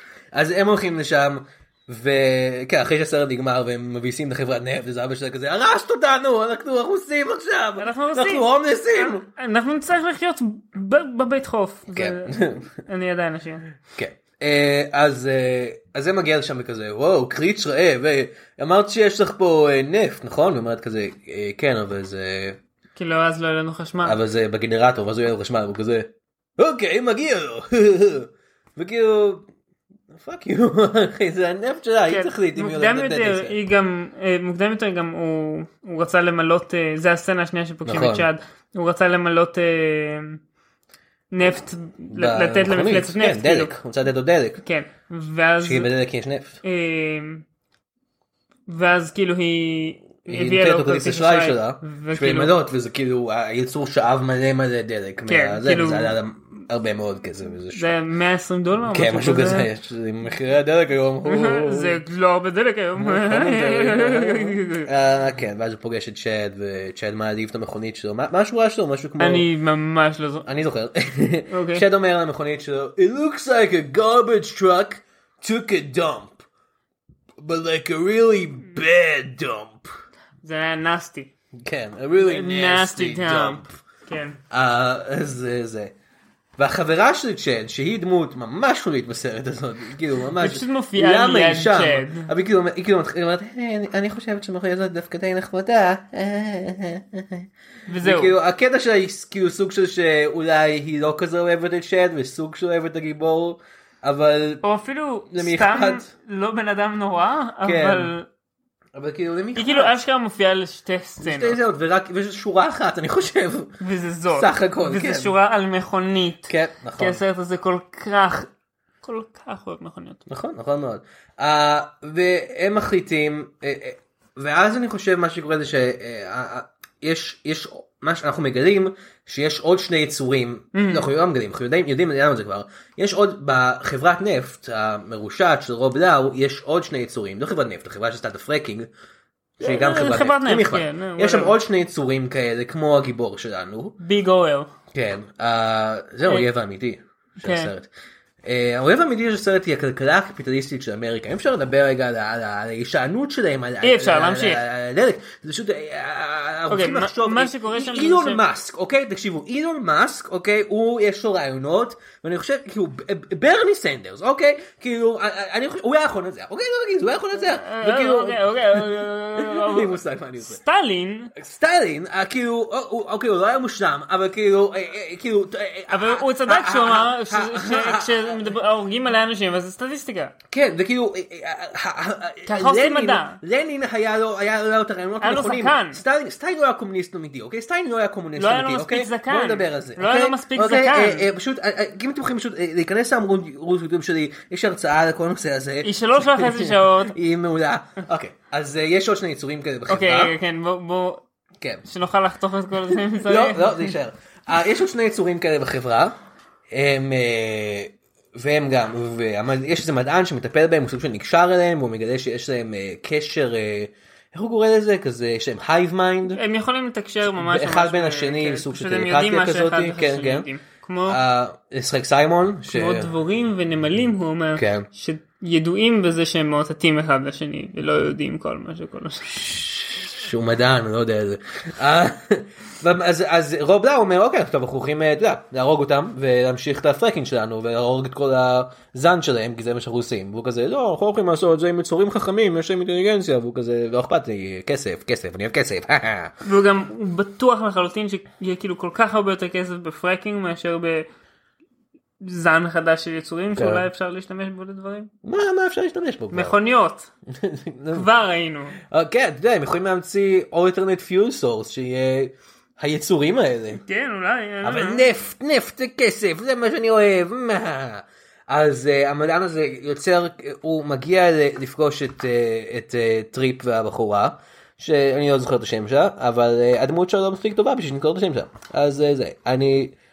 אז הם הולכים לשם וכן אחרי שהסרט נגמר והם מביסים את החברת נפט אז אבא שלה כזה הרסת אותנו אנחנו הרוסים עכשיו אנחנו הרוסים." אה? אנחנו הומלסים. אנחנו נצטרך לחיות ב- בבית חוף. כן. זה- אני עדיין אשיר. כן. אה, אז אה, אז זה מגיע לשם וכזה וואו קריץ' רעב אה, אמרת שיש לך פה אה, נפט נכון ואומרת כזה "אה, כן אבל זה כאילו אז לא היה לנו חשמל. אבל זה בגנרטור ואז הוא יהיה לו חשמל והוא כזה אוקיי מגיע לו וכאילו. פאק יו, אחי, זה הנפט שלה, היא כן, תחליט אם היא מוקדם הולכת לתת את יותר זה. היא גם אה, מוקדם יותר גם הוא הוא רצה למלות אה, זה הסצנה השנייה שפוגשים נכון. את שעד הוא רצה למלות אה, נפט ל- לתת במכונית, למפלצת נפט כן, כאילו. דלק, הוא רוצה לתת לו דלק. כן ואז כי בדלק יש נפט. אה, ואז כאילו היא היא הביאה נותנת לו לו כרטיס אשראי שלה, בשביל וכאילו למלות, וזה כאילו, הייצור שאב מלא מלא דלק. כן, מהזה, כאילו- וזה עלה לה הרבה מאוד כסף. וזה ש- זה היה 120 דולר כן, משהו כזה, יש- מחירי הדלק היום. זה לא הרבה דלק היום נכון, אה, כן, ואז הוא פוגש את צ'אד, וצ'אד מעליב את המכונית שלו, מה מה השורה שלו? משהו כמו... אני ממש לא זוכר אני זוכר. אוקיי. צ'אד אומר למכונית שלו, It looks like a garbage truck took a dump, but like a really bad dump. זה היה נסטי כן, a really nasty nasty dump. dump. כן אה, זה זה. והחברה של צ'אד, שהיא דמות ממש שולית בסרט הזאת, היא כאילו ממש, היא פשוט מופיעה למה היא ליד שם? צ'אד. אבל היא כאילו- היא כאילו מתחילה, היא אומרת, "היי, אני- אני חושבת שהמחיה הזאת דווקא די נחמדה. וזהו כאילו הקטע שלה היא כאילו סוג של שאולי היא לא כזה אוהבת את שד וסוג של אוהבת את הגיבור אבל או אפילו למי סתם אכפת? לא בן אדם נורא כן. אבל אבל כאילו למי היא כאילו אשכרה מופיעה לשתי שתי סצנות זהות ורק ויש שורה אחת אני חושב וזה זאת סך הכל, כן. וזה שורה על מכונית כן כי נכון הסרט הזה כל כך כל כך אוהב מכוניות נכון נכון מאוד אה, והם מחליטים אה, אה, ואז אני חושב מה שקורה זה שיש יש מה שאנחנו מגלים שיש עוד שני יצורים Mm. לא, אנחנו לא מגלים אנחנו יודעים יודעים יודעים את זה כבר יש עוד בחברת נפט המרושעת של רוב לאו יש עוד שני יצורים לא חברת נפט החברה שעשתה את הפרקינג. שהיא גם אה, חברת חברת נפט, נפט, אם כן, בכלל. יש שם whatever. עוד שני יצורים כאלה כמו הגיבור שלנו ביג אוהל כן, אה, זה האויב האמיתי של כן. הסרט. אה, האויב האמיתי של הסרט היא הכלכלה הקפיטליסטית של אמריקה. אי אפשר לדבר רגע על ה- על ה- על ההישענות שלהם, על ה- אי אפשר, על ה- להמשיך. על ה- על הדלק. זה פשוט, אה, אה, אנחנו אוקיי, צריכים מה- לחשוב, מה אי- שקורה שם זה אילון ש- מאסק, אוקיי? תקשיבו, אילון מאסק, אוקיי? הוא, יש לו רעיונות, ואני חושב, כאילו, ב- ב- ברני סנדרס, אוקיי? כאילו, אה, אה, אני חושב, הוא היה יכול לנצח, אוקיי? לא נגיד, הוא היה יכול לנצח. וכאילו, אוקיי, אוקיי, אוקיי, אין לי אוקיי. מושג מה אני עושה. סטלין סטלין, אה, כאילו, הוא- הוא- אוקיי, הוא לא היה מושלם, אבל כאילו, אה, אה, כאילו, אה, אה, אבל הוא צדק שהוא אמר שכשהורגים מלא אנשים אז זה סטטיסטיקה כן, וכאילו, אה, אה, אה, אה, ככה עושים לנין- מדע. לנין היה לו, היה לא לו את הרעיונות היה לו הנכונים. זקן. סטלין, סטלין לא היה קומוניסט אמיתי, אוקיי? סטלין לא היה קומוניסט לא היה לו אמיתי, מספיק אוקיי? זקן. בוא נדבר על זה. לא היה אוקיי? לו מספיק אוקיי? זקן. אה, אה, פשוט, אה, אה, אם אתם יכולים פשוט אה, להיכנס לעמוד יוטיוב שלי, יש הרצאה על כל הנושא הזה. היא שלוש וחצי שעות היא מעולה. אוקיי, אז אה, יש עוד שני יצורים כאלה בחברה. אוקיי כן בוא בוא כן. שנוכל לחתוך את כל זה אם אה? לא, צריך. לא, זה יישאר. אה, יש עוד שני יצורים כאלה בחברה, הם, אה, והם גם, והמד- יש איזה מדען שמטפל בהם, הוא סוג של נקשר אליהם, והוא מגלה שיש להם אה, קשר, אה, איך הוא קורא לזה? כזה, יש להם הייב מיינד. הם יכולים לתקשר ממש אחד ממש בין ב- השני, כן, סוג של פשוט הם טלפתיה יודעים מה שאחד כזאת, והשני כן, כן. יודעים. כמו לשחק סיימון, ש... כמו דבורים ונמלים הוא אומר כן. שידועים בזה שהם מאותתים אחד לשני ולא יודעים כל מה שכל השני. שהוא מדען אני לא יודע איזה. אה, אז, אז רוב לאו אומר אוקיי עכשיו אנחנו הולכים אה, אתה יודע, להרוג אותם ולהמשיך את הפרקינג שלנו ולהרוג את כל הזן שלהם כי זה מה שאנחנו עושים והוא כזה לא אנחנו לא יכולים לעשות את זה עם יצורים חכמים יש להם אינטליגנציה והוא כזה לא אכפת לי כסף כסף אני אוהב כסף. והוא גם הוא בטוח לחלוטין שיהיה כאילו כל כך הרבה יותר כסף בפרקינג מאשר בזן חדש של יצורים כן. שאולי אפשר להשתמש בו לדברים. מה מה אפשר להשתמש בו? כבר? נכון. מכוניות כבר ראינו אה, כן, אתה יודע, הם יכולים להמציא alternate fuel source שיהיה היצורים האלה. כן אולי אני לא אבל יודע. נפט, נפט זה כסף, זה מה שאני אוהב. מה? אז אה, המדען הזה יוצר, הוא מגיע ל- לפגוש את, אה, את אה, טריפ והבחורה, שאני לא זוכר את השם שלה, אבל אה, הדמות שלה לא מספיק טובה בשביל לקרוא את השם שלה. אז אה, זה, אני,